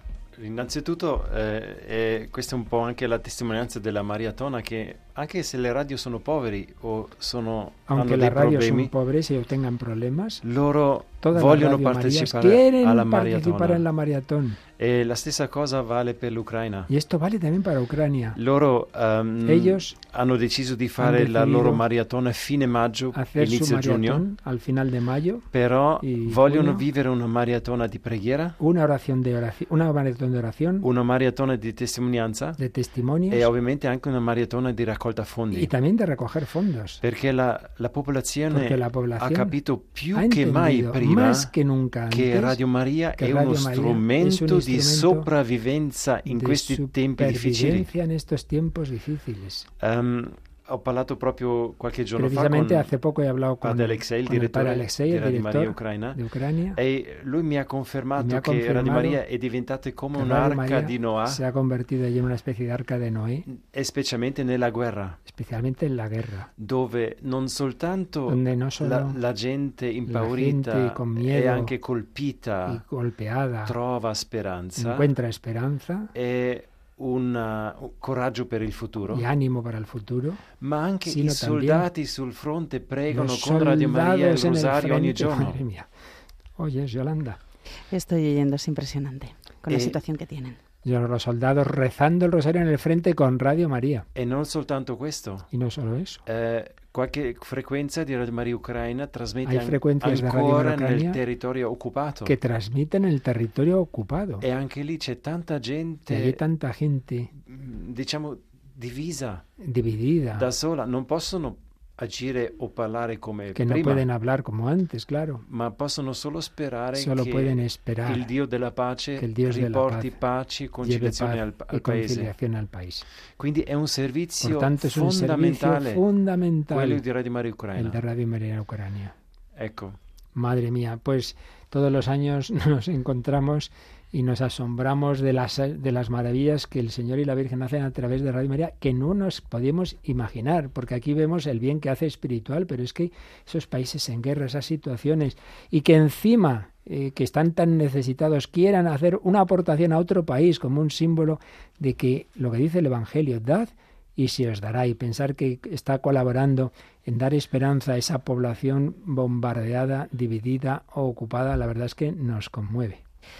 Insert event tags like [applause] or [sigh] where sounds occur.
Innanzitutto eh, eh, questa è un po' anche la testimonianza della maratona che anche se le radio sono poveri o sono Anche le radio problemi, son pobres y tengan problemas, loro todas las vogliono radiomarías partecipare alla quieren participar en maratona. la maratón. E la stessa cosa vale per l'Ucraina. Y esto vale también para Ucrania. Loro ehm, Ellos hanno deciso di fare la decidido loro maratona fine maggio, Hacer su inizio giugno, maratón al final de mayo, però y vogliono junio. vivere una maratona di preghiera, una oración de oración, una maratón de oración, una maratona di testimonianza de e testimonios ovviamente anche una maratona di raccolta fondi. y también de recoger fondos. Perché la, la popolazione Perché la ha población capito più Ha che mai entendido prima más que nunca antes che Radio Maria che è Radio uno Maria strumento es un strumento di sopravvivenza in de questi tempi difficili. supervivencia en estos tiempos difíciles. Ehm, ho parlato proprio qualche giorno fa con Precisamente hace poco he hablado con, padre Alexei, il con el direttore padre Alexei, di el Radio Maria director Ucraina, de Ucrania. e lui mi ha confermato Mi ha che Radio confermato Maria è diventata come que Radio un'arca María di Noah, se ha convertido ya en una especie de arca de Noé, e specialmente nella guerra, especialmente en la guerra, dove non soltanto donde no solo la, la gente gente impaurita con e miedo anche y colpita golpeada trova speranza encuentra esperanza e una- un coraggio per il futuro, y ánimo para el futuro, ma anche Sì, i no, también. soldati sul fronte pregano los con Radio Maria il soldados en el rosario ogni frente, giorno. madre mía. Oye, Yolanda, Estoy oyendo, es impresionante con Eh, la situación que tienen. yo- los soldados rezando el rosario en el frente con Radio María. E non soltanto questo, Y no solo eso. eh, qualche frequenza di Radio Maria Ucraina trasmette Hai an- frequenze di Radio Maria ancora Ucraina nel territorio occupato. que transmiten el territorio ocupado. E anche lì c'è tanta Que hay gente, tanta gente mh, diciamo, divisa, dividida da sola, non possono agire o parlare come que no eh, prima, pueden hablar como antes, claro. ma possono solo sperare Solo che pueden il esperar Dio della pace che il Dio della riporti pace pace e lleve conciliazione al, paz al eh. y paese. conciliación al país. Quindi è un servizio Por tanto, es un servicio fondamentale quello fundamental di Radio Maria el de Ucraina. Radio María Ucrania. Ecco, Madre mía, pues todos los años [laughs] nos encontramos y nos asombramos de las, de las maravillas que el Señor y la Virgen hacen a través de Radio María, que no nos podemos imaginar, porque aquí vemos el bien que hace espiritual, pero es que esos países en guerra, esas situaciones, y que encima, eh, que están tan necesitados, quieran hacer una aportación a otro país como un símbolo de que lo que dice el Evangelio, dad y se os dará. Y pensar que está colaborando en dar esperanza a esa población bombardeada, dividida o ocupada, la verdad es que nos conmueve.